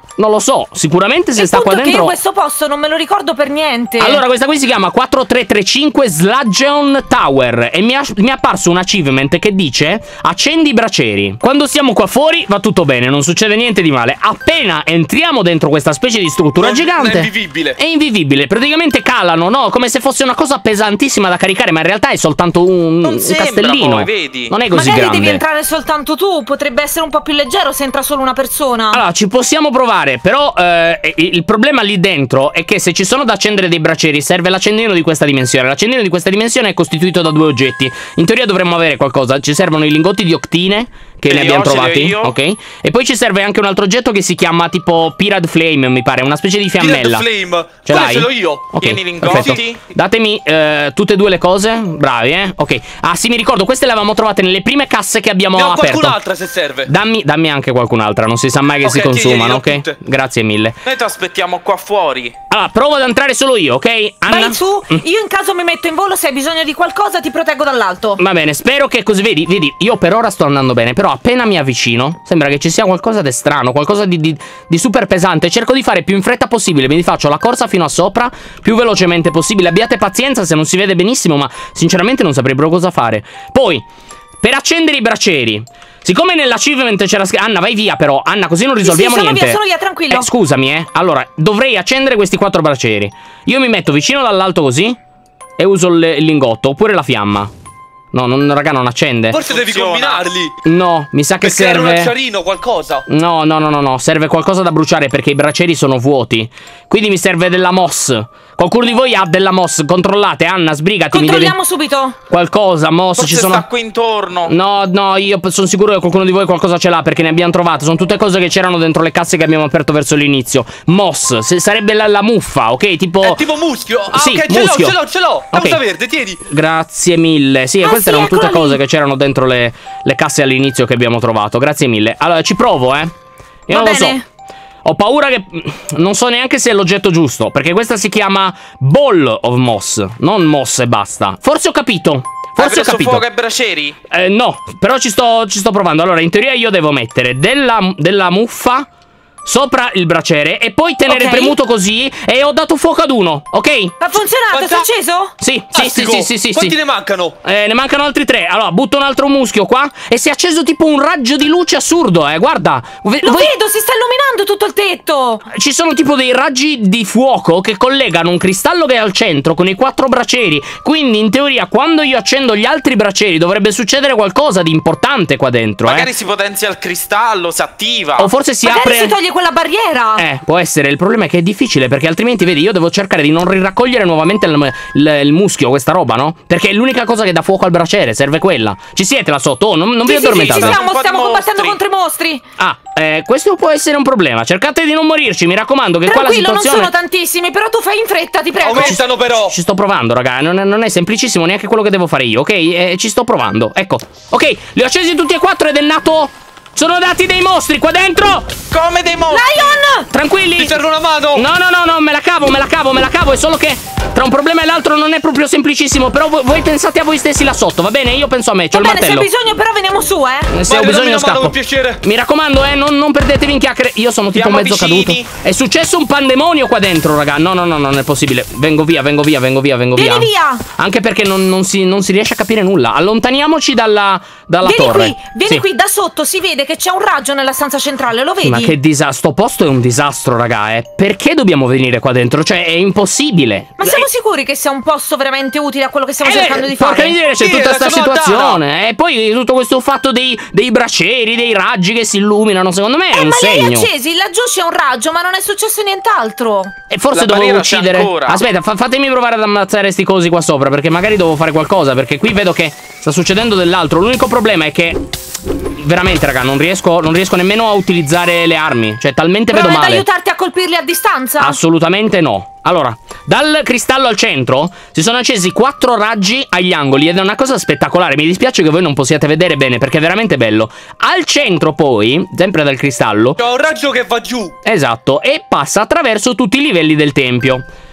Non lo so, sicuramente se Il sta qua dentro. io questo posto non me lo ricordo per niente. Allora, questa qui si chiama 4335 Sludgeon Tower e mi, ha- mi è apparso un achievement che dice accendi i braceri. Quando siamo qua fuori va tutto bene, non succede niente di male. Appena entriamo dentro questa specie di struttura Non- gigante è invivibile. È invivibile, praticamente calano, no? Come se fosse una cosa pesantissima da caricare, ma in realtà è soltanto un, Non un sembra castellino. poi, vedi? Non è così Magari grande. devi entrare soltanto tu, potrebbe essere un po' più leggero se entra solo una persona. Allora, ci possiamo provare, però eh, il problema lì dentro è che se ci sono da accendere dei braceri serve l'accendino di questa dimensione. L'accendino di questa dimensione è costituito da due oggetti. In teoria dovremmo avere qualcosa. Ci servono i lingotti di octine, che ne li abbiamo trovati. Ok. E poi ci serve anche un altro oggetto che si chiama tipo Pirate Flame, mi pare, una specie di fiammella. Pirate Flame. Ce l'hai? ce l'ho io. Ok, Tieni i lingotti. perfetto. Datemi eh, tutte e due le cose. Bravi, eh. Ok. Ah, sì, mi ricordo, queste le avevamo trovate nelle prime casse che abbiamo Ne ho aperto. qualcun'altra se serve. Dammi, dammi anche qualcun'altra, non si sa mai che Ok, si consumano, ok? tutte. Grazie mille. Noi ti aspettiamo qua fuori. Allora, provo ad entrare solo io, ok? Anna? Vai su, Mm. io in caso mi metto in volo, se hai bisogno di qualcosa ti proteggo dall'alto. Va bene, spero che così vedi, vedi, io per ora sto andando bene, però però appena mi avvicino, sembra che ci sia qualcosa di strano, qualcosa di, di- di super pesante. Cerco di fare più in fretta possibile, mi faccio la corsa fino a sopra, più velocemente possibile. Abbiate pazienza se non si vede benissimo, ma sinceramente non saprei proprio cosa fare. Poi, per accendere i braccieri, siccome nell'achievement c'era scritto... Anna, vai via però. Anna, così non Sì, risolviamo sì, sono niente. via, sono via, tranquillo. Eh, scusami, eh. Allora, dovrei accendere questi quattro braccieri. Io mi metto vicino dall'alto così e uso il lingotto, oppure la fiamma. No, non, raga, non accende. Forse devi Funziona. combinarli. No, mi sa che Per creare un serve... acciarino, qualcosa. No, no, no, no, no, serve qualcosa da bruciare perché i braccieri sono vuoti. Quindi mi serve della moss. Qualcuno di voi ha della moss? Controllate, Anna, sbrigati, mi Controlliamo devi... subito. Qualcosa, moss, Forse ci sono... sta qui intorno. No, no, io sono sicuro che qualcuno di voi qualcosa ce l'ha perché ne abbiamo trovate. Sono tutte cose che c'erano dentro le casse che abbiamo aperto verso l'inizio. Moss, se- sarebbe la, la muffa, ok? Tipo... È tipo muschio. Ah, Sì, ok, ce l'ho, ce l'ho, ce l'ho. Ok. Causa verde, tieni. Grazie mille. Sì, Ah, queste sì, erano tutte cose che c'erano dentro le, le casse all'inizio che abbiamo trovato. Grazie mille. Allora, ci provo, eh. Io Va non lo bene. so. Ho paura che. Non so neanche se è l'oggetto giusto. Perché questa si chiama Ball of Moss. Non Moss e basta. Forse ho capito. Forse ho capito. fuoco ai braceri? Eh, no, però ci sto, ci sto provando. Allora, in teoria io devo mettere della, della muffa sopra il braciere e poi tenere Ok. premuto così e ho dato fuoco ad uno, ok? Ha funzionato, si è acceso? Sì, sì, sì, sì, sì, sì, Quanti sì. ne mancano? Eh, ne mancano altri tre. Allora, butto un altro muschio qua. E si è acceso tipo un raggio di luce assurdo, eh. Guarda. Lo voi- vedo, si sta illuminando tutto il tetto. Ci sono tipo dei raggi di fuoco che collegano un cristallo che è al centro con i quattro braccieri. Quindi, in teoria, quando io accendo gli altri braccieri, dovrebbe succedere qualcosa di importante qua dentro, Magari eh. si potenzia il cristallo, si attiva. O forse si Magari apre. si toglie quella barriera. Eh, può essere. Il problema è che è difficile perché altrimenti, vedi, io devo cercare di non riraccogliere nuovamente il, il- il muschio, questa roba, no? Perché è l'unica cosa che dà fuoco al braciere, serve quella. Ci siete là sotto? Oh, non, non vi Sì, sì, sì, ci addormentate. siamo, stiamo combattendo contro i mostri. Ah, eh, questo può essere un problema. Cercate di non morirci, mi raccomando, che qua la Tranquillo, non situazione. sono tantissimi, però tu fai in fretta, ti prego. Aumentano però. Ci sto provando, raga. Non è, non è semplicissimo neanche quello che devo fare io, ok? Eh, ci sto provando. Ecco. Ok, li ho accesi tutti e quattro ed è nato. Sono nati dei mostri qua dentro. Come dei mostri. Lion! Tranquilli. Ti serve una mano. No, no, no, no, me la cavo, me la cavo, me la cavo. È solo che tra un problema e l'altro non è proprio semplicissimo. Però voi, voi pensate a voi stessi là sotto, va bene? Io penso a me, c'ho Va il bene, se hai martello. bisogno però veniamo su, eh. Eh, Se ho Vai, dammi bisogno mano, scappo. piacere. Mi raccomando, eh, non, non perdetevi in chiacchiere. Io sono tipo Siamo mezzo vicini. caduto. È successo un pandemonio qua dentro, raga. No, no, no, non è possibile. Vengo via, vengo via, vengo via, vengo Vieni via. via. Anche perché non, non si, non si riesce a capire nulla. Allontaniamoci dalla, dalla Vieni torre. qui, vieni Sì. qui, da sotto si vede che c'è un raggio nella stanza centrale, lo vedi? Ma che disastro. Sto posto è un disastro, raga. Eh. Perché dobbiamo venire qua dentro? Cioè, è impossibile. Ma siamo sicuri che sia un posto veramente utile a quello che stiamo Eh, cercando di porca fare? miseria, c'è Sì, tutta questa situazione. E poi tutto questo fatto dei, dei braccieri, dei raggi che si illuminano. Secondo me è Eh, un ma li hai segno. accesi, laggiù c'è un raggio, ma non è successo nient'altro. E forse La dovevo uccidere. Aspetta, fa- fatemi provare ad ammazzare sti cosi qua sopra. Perché magari devo fare qualcosa. Perché qui vedo che sta succedendo dell'altro. L'unico problema è che. Veramente, raga, non riesco, non riesco nemmeno a utilizzare le armi. Cioè, talmente Prova vedo ad male. aiutarti a colpirli a distanza? Assolutamente no. Allora, dal cristallo al centro si sono accesi quattro raggi agli angoli ed è una cosa spettacolare. Mi dispiace che voi non possiate vedere bene perché è veramente bello. Al centro poi, sempre dal cristallo, C'ho un raggio che va giù. esatto, e passa attraverso tutti i livelli del tempio.